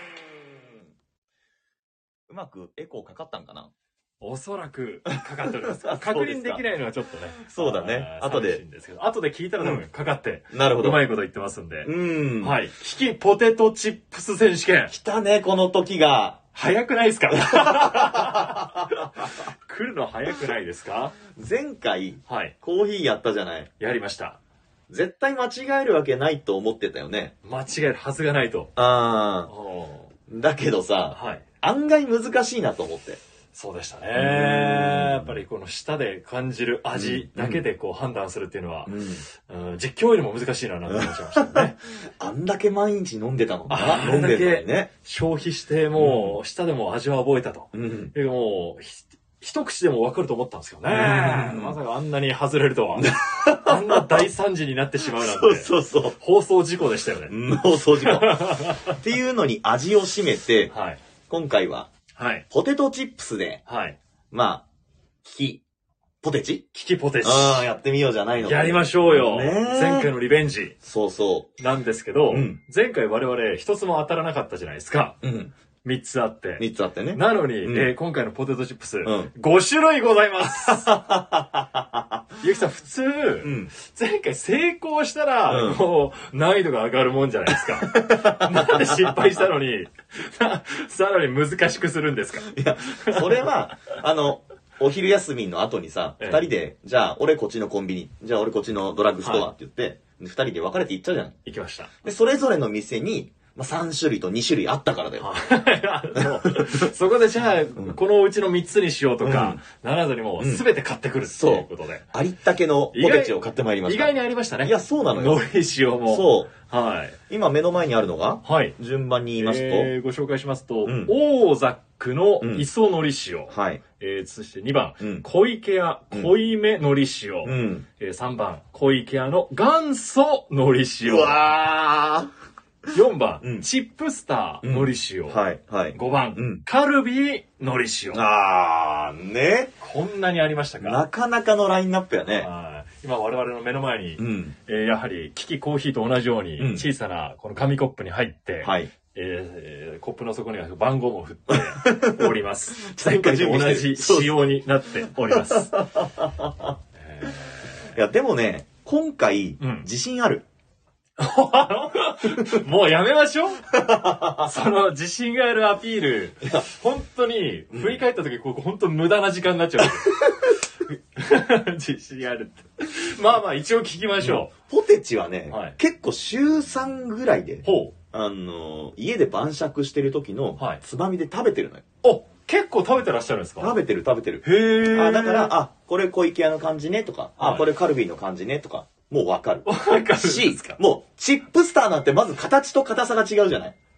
うまくエコーかかったんかなおそらくかかっております。 そうですか確認できないのはちょっとね。そうだねあー後で寂しいんですけど後で聞いたら多分かかって、なるほうど。まういこと言ってますんで。ん。い。はい。キキポテトチップス選手権。来たね、この時が。早くないですか 来るの早くないですか前回、はい。コーヒーやったじゃない。やりました。絶対間違えるわけないと思ってたよね。間違えるはずがないと。あー。だけどさ、はい。案外難しいなと思って。そうでしたね。んやっぱりこの舌で感じる味だけでこう判断するっていうのは、うん実況よりも難しいななんて思っちゃいました ね。あんだけ毎日飲んでたのあかなあ飲んんだけでたのね。消費してもう舌でも味は覚えたと。うん。でもう、ひ一口でも分かると思ったんですけどね。うんまさかあんなに外れる とは。あんな大惨事になってしまうなんて。そうそうそう。放送事故でしたよ ね。うん放送事故。っていうのに味を占めて、はい。今回は、はい。ポテトチップスで、はい。まあ、キ、ポテチキキポテチ。ああ、やってみようじゃないの。やりましょうよ。ねえ前回のリベンジそうそなんですけど、うん前回我々一つも当たらなかったじゃないですか。う。うん。三つあって。 3つあってね。 なのに、うんえー今回のポテトチップス、ん5種類ござ います。ゆきさん、普通、うん。前回成功したら、うんこう、難易度が上がるもんじゃないで すか。なんで失敗したのに、 ささらに難しくするんですか。いや、それは、あの、お昼休みの後にさ、ええ二人で、じゃあ俺こっちのコンビニ、じゃあ俺こっちのドラッグストアはって言って、二人で別れて行ったじゃん。いきました。で、それぞれの店に、まあ、3種類と2種類あったからだよ。あのそこでじゃあ、このうちの3つにしようとか、ならずにもう全て買ってくるっていうことで。ありったけのポテチを買ってまいりまし意た。外にありましたね。いやそうなのよ海苔塩も。そう。はい。今目の前にあるのが、はい。順番に言いますと、えーご紹介しますと、うん大ザックのうん磯のり塩、はい。えーそして2番、うん小池屋濃いめのり塩、うん。えー3番、小池屋の元祖のり塩う、わ4番、うんチップスターのり塩、ーはい、はい。 5番、うんカルビーのり塩。あー、ね。こんなにありましたなか。かなかのラインナップやね。はい今我々の目の前に、うん。えーやはり、キキコーヒーと同じように、うん小さなこの紙コップに入って、はい。えーコップの底には番号も振っております。 ちゃ前んと回準と備同してじるそう仕様になっております。いや、でもね、今回、うん自信ある。もうやめましょう その自信があるアピール。本当に、振り返った時、ここ本当無駄な時間になっちゃう。 自信あるって。まあまあ、一応聞きましょポテチはね、はい結構週3ぐらいでう。、ほあのー家で晩酌してる時のはい、つまみで食べてるのよ。う。お、結構食べてらっしゃるんですか食べてる食べてる。へえ。あ、だから、、あ、これ小池屋の感じねとか、はあ、いこれカルビーの感じねとか、もうわかる。わかるんですしか、もう、チップスターなんてまず形と硬さが違うじゃない